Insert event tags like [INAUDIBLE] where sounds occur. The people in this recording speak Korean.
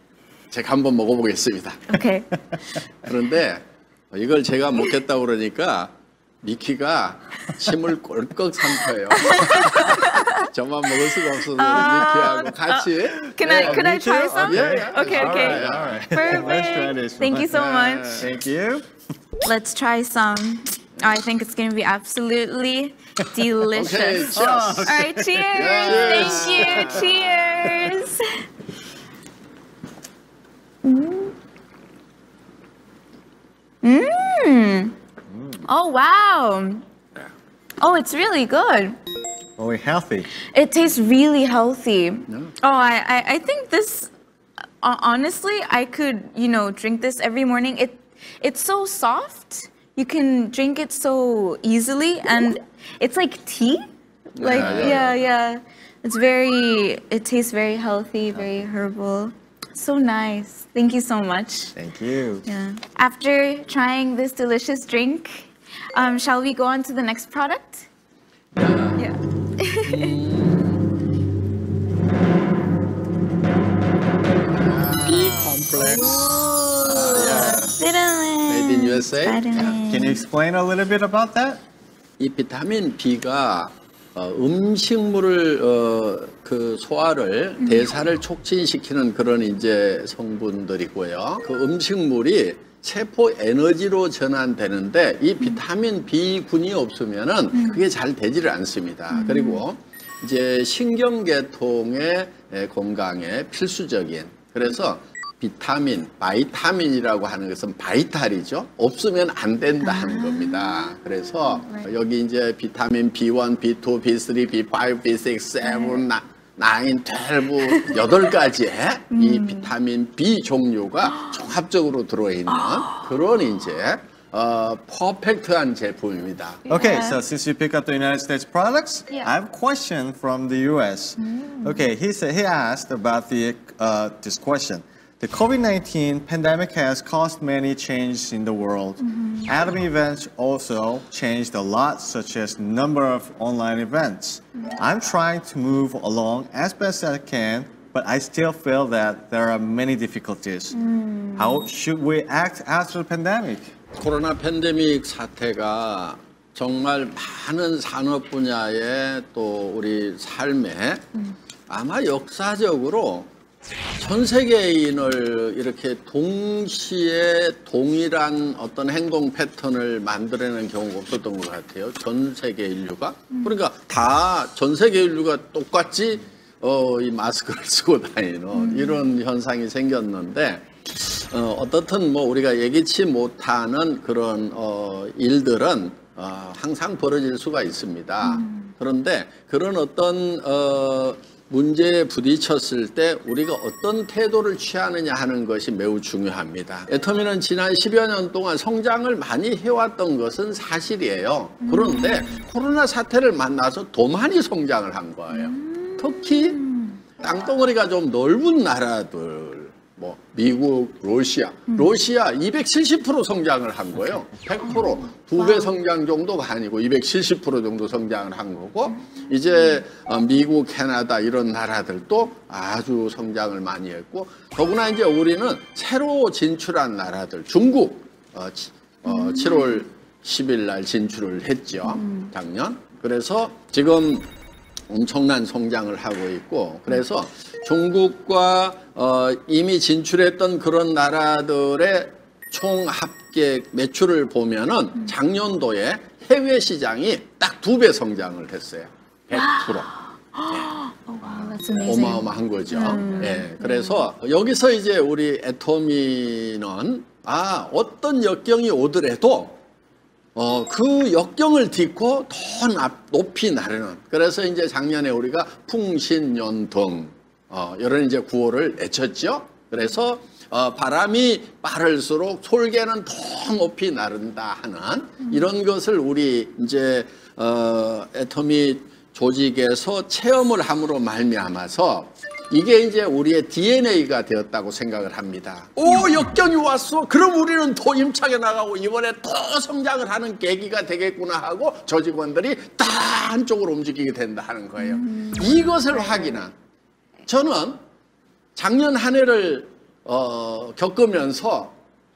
제가 한번 먹어보겠습니다. Okay. [LAUGHS] 그런데 이걸 제가 먹겠다고 그러니까 미키가 침을 꼴꺽 삼켜요. [LAUGHS] 저만 먹을 수가 없어서 같이. Can I can I try some? Yeah. Okay, okay. All right, Perfect. Thank you so much. Thank you. Let's try some. I think it's going to be absolutely delicious. okay. Oh, okay. All right, cheers. Yes. Thank you. cheers. Mmm. Mm. Oh, wow. Oh, it's really good. Only healthy. It tastes really healthy. Oh, I, I, I think this, uh, honestly, I could, you know, drink this every morning. It, it's so soft. You can drink it so easily, and it's like tea. Like, yeah, yeah, yeah. It's very, it tastes very healthy, very herbal. So nice. Thank you so much. Thank you. Yeah. After trying this delicious drink, um, shall we go on to the next product? Yeah. B 컴플렉스 Vitamin. Made in USA? Vitamin. Can you explain a little bit about that? 이 비타민 B가 어, 음식물을 어, 그 소화를 대사를 촉진시키는 그런 이제 성분들이고요. 그 음식물이 세포 에너지로 전환되는데 이 비타민 B군이 없으면은 그게 잘 되지를 않습니다. 그리고 이제 신경계통의 에, 건강에 필수적인 그래서 비타민, 바이타민이라고 하는 것은 바이탈이죠. 없으면 안 된다 하는 겁니다. 그래서 여기 이제 비타민 B1, B2, B3, B5, B6, 7, 9, 12, 여덟 가지의 이 비타민 B 종류가 종합적으로 들어있는 그런 이제 어, 퍼펙트한 제품입니다. Okay, so since you pick up the United States products, Yeah. I have a question from the U.S. Okay, he said he asked about the uh, this question. The COVID-19 pandemic has caused many changes in the world. Mm -hmm. Atom events also changed a lot, such as number of online events. Mm-hmm. I'm trying to move along as best as I can, but I still feel that there are many difficulties. Mm. How should we act after the pandemic? 코로나 팬데믹 사태가 정말 많은 산업 분야에 또 우리 삶에 아마 역사적으로 전 세계인을 이렇게 동시에 동일한 어떤 행동 패턴을 만들어내는 경우가 없었던 것 같아요. 전 세계 인류가. 그러니까 다 전 세계 인류가 똑같이 어, 이 마스크를 [LAUGHS] 쓰고 다니는 이런 현상이 생겼는데 어, 어떻든 뭐 우리가 예기치 못하는 그런 어, 일들은 어, 항상 벌어질 수가 있습니다. 그런데 그런 어떤 어, 문제에 부딪혔을 때 우리가 어떤 태도를 취하느냐 하는 것이 매우 중요합니다. 애터미는 지난 10여 년 동안 성장을 많이 해왔던 것은 사실이에요. 그런데 코로나 사태를 만나서 더 많이 성장을 한 거예요. 특히 땅덩어리가 좀 넓은 나라들, 뭐 미국, 러시아, 러시아 270% 성장을 한 거예요. 100%, 두 배 성장 정도가 아니고 270% 정도 성장을 한 거고 이제 어, 미국, 캐나다 이런 나라들도 아주 성장을 많이 했고 더구나 이제 우리는 새로 진출한 나라들, 중국 어, 치- 어, 7월 10일 날 진출을 했죠. 작년. 그래서 지금 엄청난 성장을 하고 있고 그래서 중국과 어, 이미 진출했던 그런 나라들의 총 합계 매출을 보면은 작년도에 해외 시장이 딱 두 배 성장을 했어요. 100%. Oh wow, that's amazing. 어마어마한 거죠. 예. 그래서 여기서 이제 우리 애토미는 아, 어떤 역경이 오더라도 어, 그 역경을 딛고 더 나- 높이 나르는. 그래서 이제 작년에 우리가 풍신연등, 어, 이런 이제 구호를 외쳤죠. 그래서 어, 바람이 빠를수록 솔개는 더 높이 나른다 하는 이런 것을 우리 이제 어, 애터미 조직에서 체험을 함으로 말미암아서 이게 이제 우리의 DNA가 되었다고 생각을 합니다. 오 역경이 왔어. 그럼 우리는 더 힘차게 나가고 이번에 더 성장을 하는 계기가 되겠구나 하고 저 직원들이 다 한쪽으로 움직이게 된다 하는 거예요. 이것을 확인한 저는 작년 한 해를 어, 겪으면서